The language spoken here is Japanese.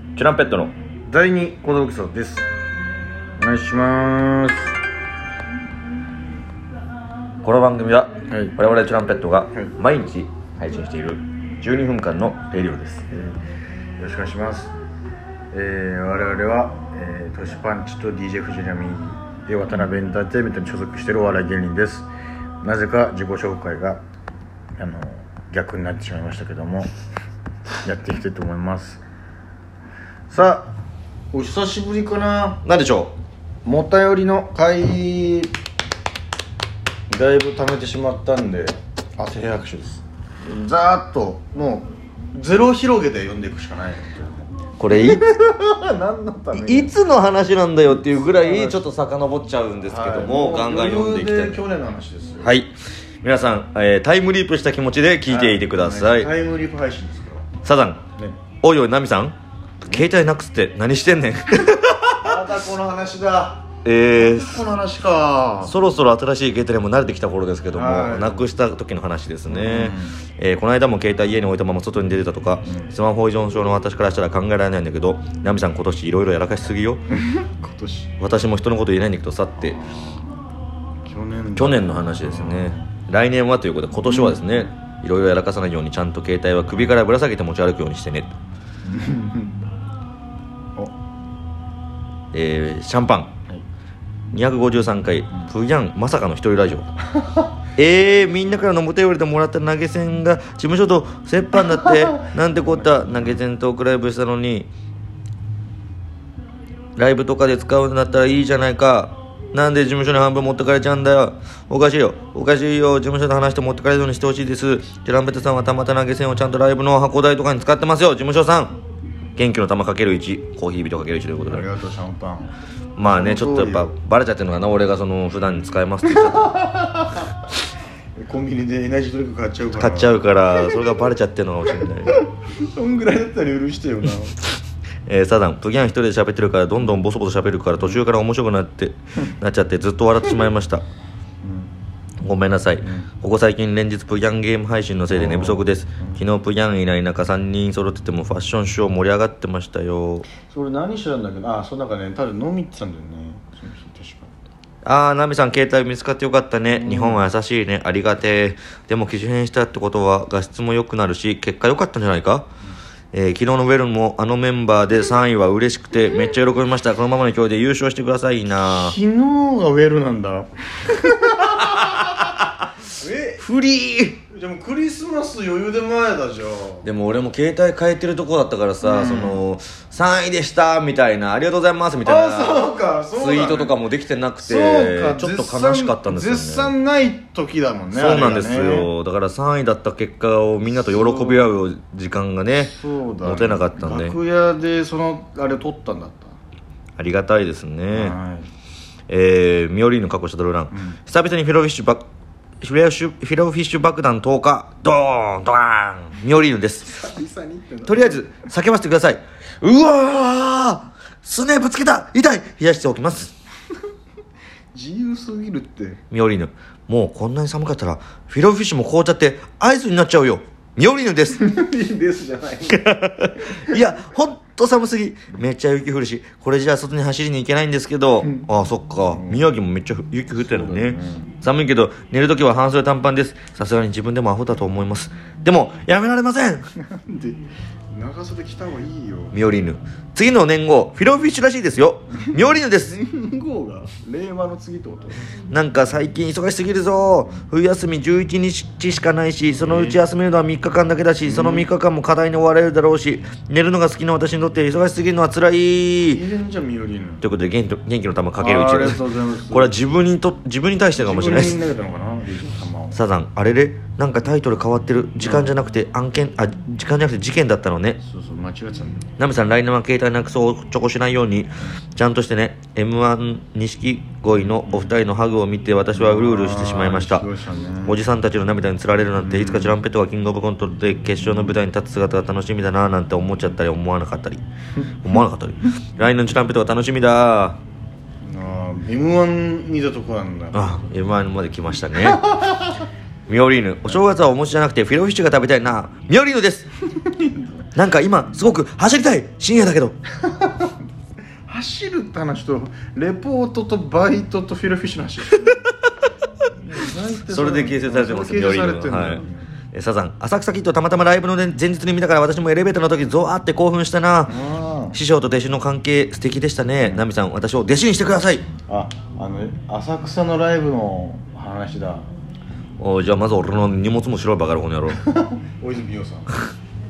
チュランペットの第二小道具さんですお願いしますこの番組は、はい我々チュランペットがい毎日配信している12分間の営業ですえーよろしくお願いします、えー我々は、えー、トシパンチと DJ フジラミで渡辺エンターテインメントに所属しているお笑い芸人ですなぜか自己紹介があの逆になってしまいましたけどもやっていきたいと思いますさあお久しぶりかな何でしょもたよりの会だいぶ溜めてしまったんで汗拍手ですざーっともうゼロ広げで読んでいくしかないうこれい 何のため いつの話なんだよっていうぐらはいいちょっと遡っちゃうんですけども、ガンガン読んでいきたい去年の話ですよはい皆さん、えータイムリープした気持ちで聞いていてください、タイムリープ配信ですかサザンらねおいおいナミさん携帯なくすって何してん ねんまたこの話だえー、この話かそろそろ新しい携帯にも慣れてきた頃ですけども、はいなくした時の話ですね、えーこの間も携帯家に置いたまま外に出てたとか、スマホ依存症の私からしたら考えられないんだけどナミさん今年いろいろやらかしすぎよ今年私も人のこと言えないんだけどさって去年去年の話ですね来年はということで今年はですねいろいろやらかさないようにちゃんと携帯は首からぶら下げて持ち歩くようにしてね、おえーシャンパン253回プヤンまさかの一人ラジオえー、みんなからのお便りでもらった投げ銭が事務所と折半だ ってなんてこった投げ銭トークライブしたのにライブとかで使うんだったらいいじゃないかなんで事務所に半分持ってかれちゃうんだよおかしいよおかしいよ事務所と話して持ってかれるようにしてほしいですジランペットさんはたまた投げ銭をちゃんとライブの箱代とかに使ってますよ事務所さん元気の玉かける1コーヒー人かける1ということありでがとうシャンパンまあねちそょっのと通やっりぱバレちゃってるのかな俺がその普段使えますって言っちゃっコンビニでエナジードリンク買っちゃうかたら買っちゃうからそれがバレちゃってるのかもしれない そんぐらいだったら許してよなえーサダンプギャン一人で喋ってるからどんどんボソボソ喋るから途中から面白くなってなっちゃってずっと笑ってしまいましたごめんなさい、ここ最近連日プギャンゲーム配信のせいで寝不足です、昨日プギャンいない中3人揃っててもファッションショー盛り上がってましたよそれ何してたんだっけどあその中ねただ飲み行ってたんだよねその日確かああナミさん携帯見つかってよかったね、日本は優しいねありがてえでも機種変したってことは画質も良くなるし結果良かったんじゃないか、えー昨日のウェルもあのメンバーで3位は嬉しくてめっちゃ喜びましたこのままの勢いで優勝してくださいな昨日がウェルなんだ えフリーでもクリスマス余裕で前だじゃんでも俺も携帯変えてるとこだったからさ、その3位でしたみたいなありがとうございますみたいなあそうかそうだねツイートとかもできてなくてそうかちょっと悲しかったんですよね絶賛ない時だもんねそうなんですあれがねよ、だから3位だった結果をみんなと喜び合う時間がねそうだね持てなかったんで楽屋でそのあれ撮ったんだっありがたいですた、ね、はいえーミオリーヌ過去シャトルラン、久々にフィロフィッシュバフィロフィッシュフィロフィッシュ爆弾10日ドーンドーンミオリーヌです久々にってなとりあえず叫ばせてくださいうわーすねぶつけた痛い冷やしておきます自由すぎ るってミオリーヌもうこんなに寒かったらフィロフィッシュも凍っちゃってアイスになっちゃうよミオリーヌですいいですじゃないいや、ほんと寒すぎ。めっちゃ雪降るし、これじゃあ外に走りに行けないんですけど、ああ、そっか。宮城もめっちゃ雪降ってるのね。寒いけど、寝るときは半袖短パンです。さすがに自分でもアホだと思います。でも、やめられませんなんで長袖着た方がいいよミオリーヌ。次の年号、フィロフィッシュらしいですよ。ミオリーヌです。年号が令和の次ってことなんか最近忙しすぎるぞ冬休み11日しかないしそのうち休めるのは3日間だけだしその3日間も課題に追われるだろうし寝るのが好きな私にとって忙しすぎるのは辛いいいじゃんミオリーヌということで元気元気の玉かけるうちあーありがとうございますこれは自分にと自分に対してかもしれないで自す分に投げたのかなリーヌ様をサザンあれれなんかタイトル変わってる時間じゃなくて案件あ時間じゃなくて事件だったのねそうそう間違ってたんだよナミさん来年は携帯なくそうおっちょこしないようにちゃんとしてね m 1錦鯉のお二人のハグを見て私はうるうるしてしまいましたあーすごいしたねおじさんたちの涙につられるなんていつかチュランペットがキングオブコントで決勝の舞台に立つ姿が楽しみだななんて思っちゃ ったり思わなかったり思わなかったり来年のチュランペットが楽しみだああ m 1にいたとこなんだ あ M−1 まで来ましたねミオリーヌお正月はお餅じゃなくてフィロフィッシュが食べたいなミオリーヌです なんか今すごく走りたい深夜だけど走るって話とレポートとバイトとフィルフィッシュの話いや大体それで形成されてますそれミでオ形リーヌの成されてるのはいえサザン浅草キッドたまたまライブの前前日に見たから私もエレベーターの時ゾワーって興奮したなあー師匠と弟子の関係素敵でしたねナミさん私を弟子にしてくださいああの浅草のライブの話だおいじゃあまず俺の荷物も白いバカロこの野郎大泉洋さん